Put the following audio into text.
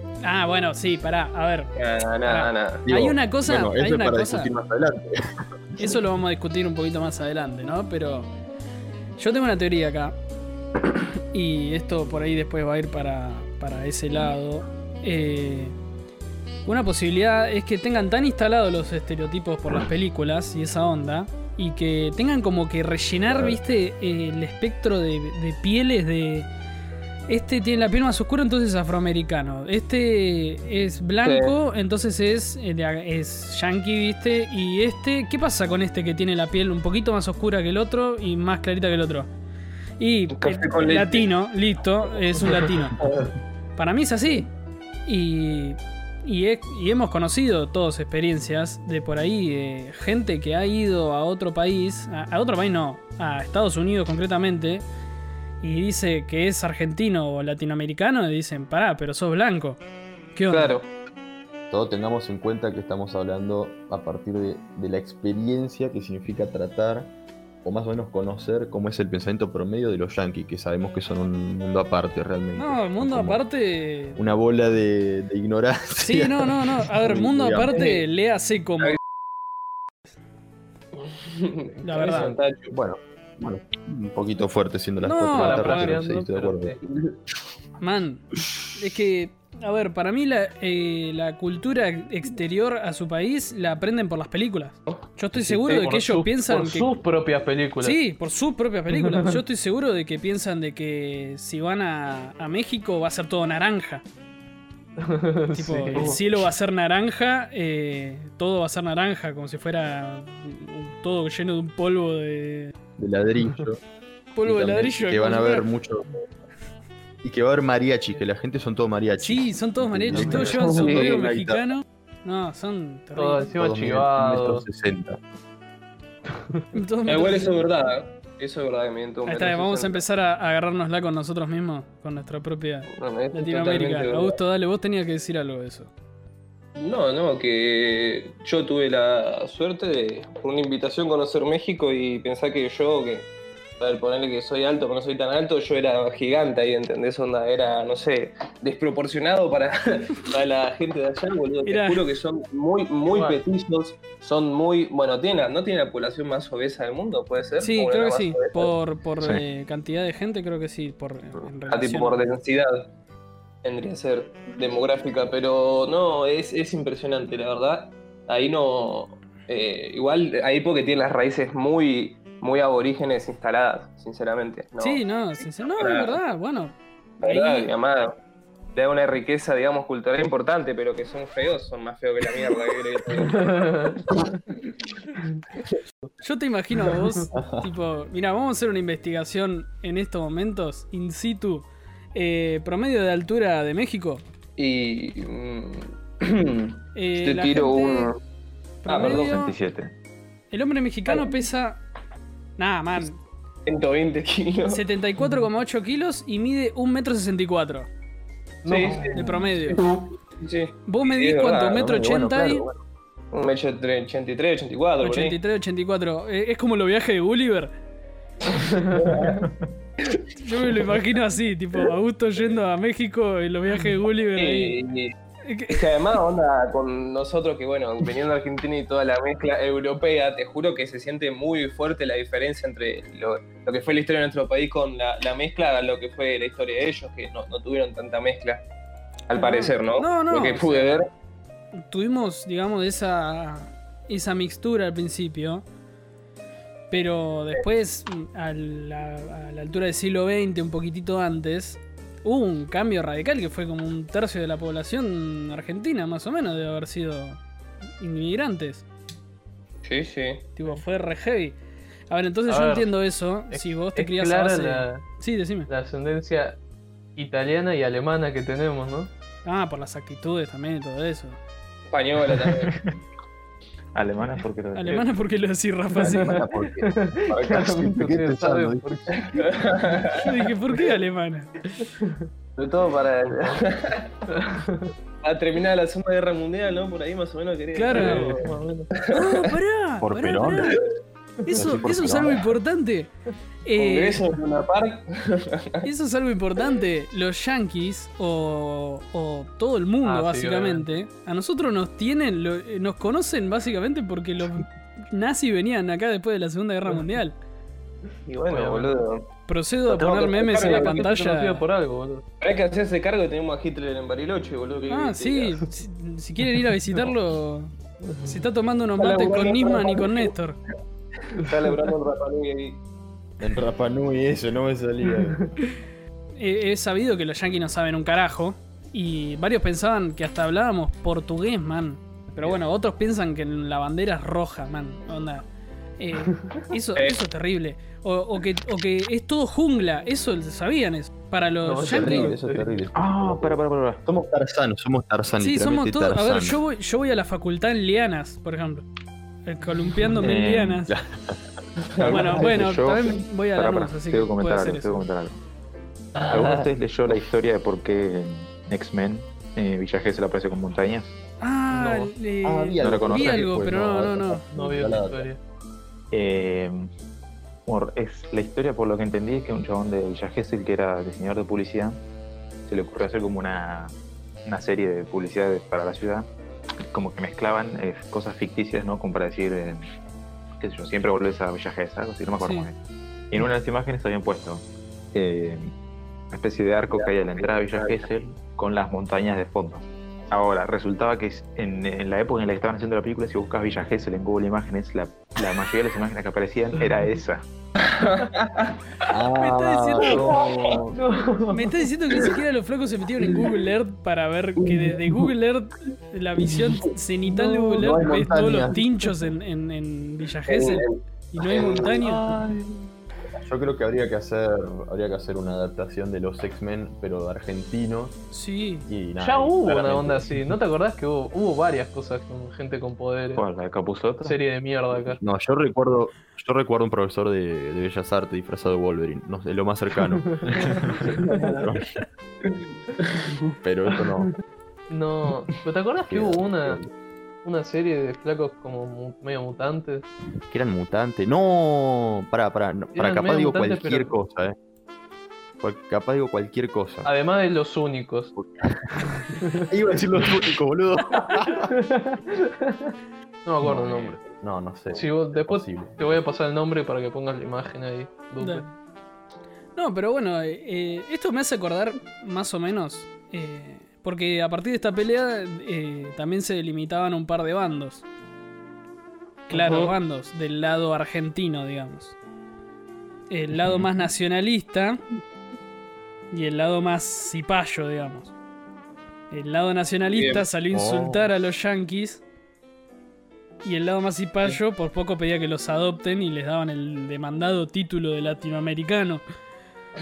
Ah, bueno, sí, pará, a ver. Nada, nada, nada. Hay una cosa- Bueno, hay eso una es para cosa- discutir más adelante. Eso lo vamos a discutir un poquito más adelante, ¿no? Pero yo tengo una teoría acá. Y esto por ahí después va a ir para, para ese lado. Eh, una posibilidad es que tengan tan instalados los estereotipos por las películas y esa onda. Y que tengan como que rellenar, viste, eh, el espectro de, de pieles de... Este tiene la piel más oscura, entonces es afroamericano. Este es blanco, entonces es, eh, de- es yankee, ¿viste? Y este, ¿qué pasa con este que tiene la piel un poquito más oscura que el otro y más clarita que el otro? Y Café eh, con leche. latino, listo, es un latino. Para mí es así. Y, y, he- y hemos conocido todos experiencias de por ahí, eh, gente que ha ido a otro país, a, a otro país no, a Estados Unidos concretamente, y dice que es argentino o latinoamericano, y dicen, pará, pero sos blanco. ¿Qué onda? Claro. Todo tengamos en cuenta que estamos hablando a partir de, de la experiencia que significa tratar o más o menos conocer cómo es el pensamiento promedio de los yankees, que sabemos que son un mundo aparte realmente. No, el mundo Como aparte. Una bola de, de ignorancia. Sí, no, no, no. A ver, Muy mundo digamos. aparte, léase como. La verdad. Bueno, bueno, un poquito fuerte siendo las No, cuatro de la la tarde, palabra pero sí, ando, estoy de pero acuerdo. Man, es que, a ver, para mí la, eh, la cultura exterior a su país la aprenden por las películas. Yo estoy seguro de Por que ellos sus- piensan Por que... sus propias películas. Sí, por sus propias películas. Yo estoy seguro de que piensan de que si van a, a México va a ser todo naranja. Tipo, Sí. el cielo va a ser naranja, eh, todo va a ser naranja, como si fuera mm, todo lleno de un polvo de... De ladrillo. Polvo de Y también ladrillo. Que como van a si fuera- ver mucho. Y que va a haber mariachi, que la gente son todo mariachi. Sí, son todos mariachis, Sí, todos sí, llevan sí, sombrero la guitarra. mexicano. No, son Todo terribles. encima Todos miden chivado. 1,60. Todos Ah, Igual metidos. eso es verdad. ¿eh? Eso es verdad que me Ahí está, vamos a empezar a agarrárnosla con nosotros mismos, con nuestra propia Latinoamérica. Augusto, dale, vos tenías que decir algo de eso. No, no, que yo tuve la suerte de, por una invitación, conocer México y pensar que yo, que, a ver, ponerle que soy alto, pero no soy tan alto, yo era gigante ahí, ¿entendés? Onda, era, no sé, desproporcionado para, para la gente de allá, boludo. Era- Te juro que son muy, muy Igual. petizos, son muy. Bueno, tienen, la- ¿no tiene la población más obesa del mundo? ¿Puede ser? Sí, ¿O la creo que más sí. obesa? Por, por Sí. eh, cantidad de gente, creo que sí. Por, en Ah, tipo relación por a- densidad tendría que ser demográfica, pero no, es, es impresionante, la verdad. Ahí no. eh, igual, ahí porque tiene las raíces muy, muy aborígenes instaladas, sinceramente. ¿no? Sí, no, sincero- no, Claro. es verdad, bueno. La verdad, ahí- mi mamá le da una riqueza, digamos, cultural importante, pero que son feos, son más feos que la mierda. que creo que son. Yo te imagino a vos, tipo, mira, vamos a hacer una investigación en estos momentos, in situ, eh, promedio de altura de México. y. mm, Eh, te la tiro gente un. Ah, perdón, promedio- 67. El hombre mexicano Dale. pesa. Nada, man. 120 kilos. 74,8 kilos y mide 1,64 m No. Sí, sí. de promedio. Sí. Vos medís es cuánto, verdad, un metro Bueno, bueno, ochenta y. claro, bueno. Un metro 83, 84, por ahí. 83, 84. Eh, Es como los viajes de Gulliver. Yo me lo imagino así, tipo, Augusto yendo a México en los viajes de Gulliver. ahí. Eh, Es que además, onda, con nosotros que, bueno, viniendo a Argentina y toda la mezcla europea, te juro que se siente muy fuerte la diferencia entre lo, lo que fue la historia de nuestro país con la, la mezcla a lo que fue la historia de ellos, que no, no tuvieron tanta mezcla, al parecer, ¿no? No, no, Lo que o pude sea, ver. Tuvimos, digamos, esa, esa mixtura al principio. Pero después, a la, a la altura del siglo XX, un poquitito antes, hubo un cambio radical que fue como un tercio de la población argentina, más o menos, de haber sido inmigrantes. Sí, sí. Tipo, fue re heavy. A ver, entonces A yo ver, entiendo eso. es- si vos te es crías a clara base- la- Sí, decime. La ascendencia italiana y alemana que tenemos, ¿no? Ah, por las actitudes también y todo eso. Española también. Alemana porque lo Alemana, ¿por qué lo decís, Rafa? Sí. Alemana, ¿por qué? Para acá, Claro, siempre, ¿qué ustedes pensando? saben Dije, por qué. Yo dije, ¿por qué alemana? Sobre todo para. a terminar Ah, la Segunda Guerra Mundial, ¿no? Por ahí más o menos quería. Claro. Más o menos. No, pará. Por pará, Perón. pará. Eso, Así por eso es Perón. algo importante. Eh, Congreso de una parte. eso es algo importante. Los yankees o, o todo el mundo, Ah, sí, básicamente, a nosotros nos tienen, lo- eh, nos conocen básicamente porque los nazis venían acá después de la Segunda Guerra Mundial. Y bueno, Bueno, boludo. Procedo a Lo tengo poner que memes en sacar la de la pantalla. Conocido por algo, boludo. Hay que hacerse cargo que tenemos a Hitler en Bariloche, boludo. que- Ah, que- sí. que- Si, si quieren ir a visitarlo, se está tomando unos Está mates laburando con otra Nisman y parte. con Néstor. Está laburando en Rapa Nui ahí. En Rapa Nui eso no me salía. He, he sabido que los yanquis no saben un carajo. Y varios pensaban que hasta hablábamos portugués, man. Pero bueno, otros piensan que la bandera es roja, man. Onda. Eh, eso, Eh. eso es terrible. O, o que, o que es todo jungla. Eso sabían eso. Para los No, Eso es yanquis. terrible, eso es terrible. Ah, para, para, para. Somos tarzanos, somos tarzanos. Sí, somos todos. A ver, yo voy, yo voy a la facultad en lianas, por ejemplo. Eh, Columpiándome en Eh, lianas. Bueno, bueno, Yo- también voy a la Pará, pará, así que tengo que puede comentar ser algo, tengo que eso. comentar algo. ¿Alguno de ustedes leyó la historia de por qué en X-Men eh, Villa G se le aparece con montañas? Ah, No. le- Ah, vi vi algo. pues, No lo algo, conozco, pero no, no, no. No veo la historia. Eh, por- es, la historia, por lo que entendí, es que un chabón de Villa Gesell, que era diseñador de publicidad, se le ocurrió hacer como una, una serie de publicidades para la ciudad, como que mezclaban eh, cosas ficticias, ¿no? Como para decir, eh, qué sé yo, siempre volvés a Villa Gesell, algo así, no me acuerdo Sí. muy bien. Y en una de las imágenes habían puesto eh, una especie de arco que hay a la entrada de Villa Gesell con las montañas de fondo. Ahora, resultaba que es- en, en la época en la que estaban haciendo la película, si buscas Villa Gesell en Google Imágenes, la, la mayoría de las imágenes que aparecían era esa. Me Ah, está diciendo- no. Me está diciendo que ni siquiera los flacos se metieron en Google Earth para ver que desde Google Earth la visión cenital de No, Google no Earth hay Eh, ves todos montaña. los tinchos en, en, en Villa Gesell Eh, y no hay ah. montaña. Yo creo que habría que hacer habría que hacer una adaptación de los X-Men, pero argentinos Sí. y nada. Ya y hubo una claramente- onda así. ¿No te acordás que hubo, hubo varias cosas con gente con poderes? ¿Cuál? ¿La de Capuzoto? Serie de mierda acá. No, yo recuerdo yo recuerdo un profesor de, de Bellas Artes disfrazado de Wolverine, no sé, lo más cercano. pero esto no. No, pero ¿te acordás que hubo una, una serie de flacos como mu- medio mutantes? Que eran mutantes. No, para, para, para Eran capaz medio digo mutantes, cualquier pero- cosa, eh. Cual- Capaz digo cualquier cosa. Además de los únicos. Iba a decir los únicos, boludo. No me acuerdo el nombre. No, no sé. Si vos- después Imposible. te voy a pasar el nombre para que pongas la imagen ahí. Dupe. Da. No, pero bueno, eh, eh, esto me hace acordar más o menos, eh, porque a partir de esta pelea eh, también se delimitaban un par de bandos. Claro, Ujú. bandos, del lado argentino, digamos. El lado más nacionalista y el lado más cipayo, digamos. El lado nacionalista Bien. salió a Oh. insultar a los yanquis. Y el lado más cipayo por poco pedía que los adopten y les daban el demandado título de latinoamericano.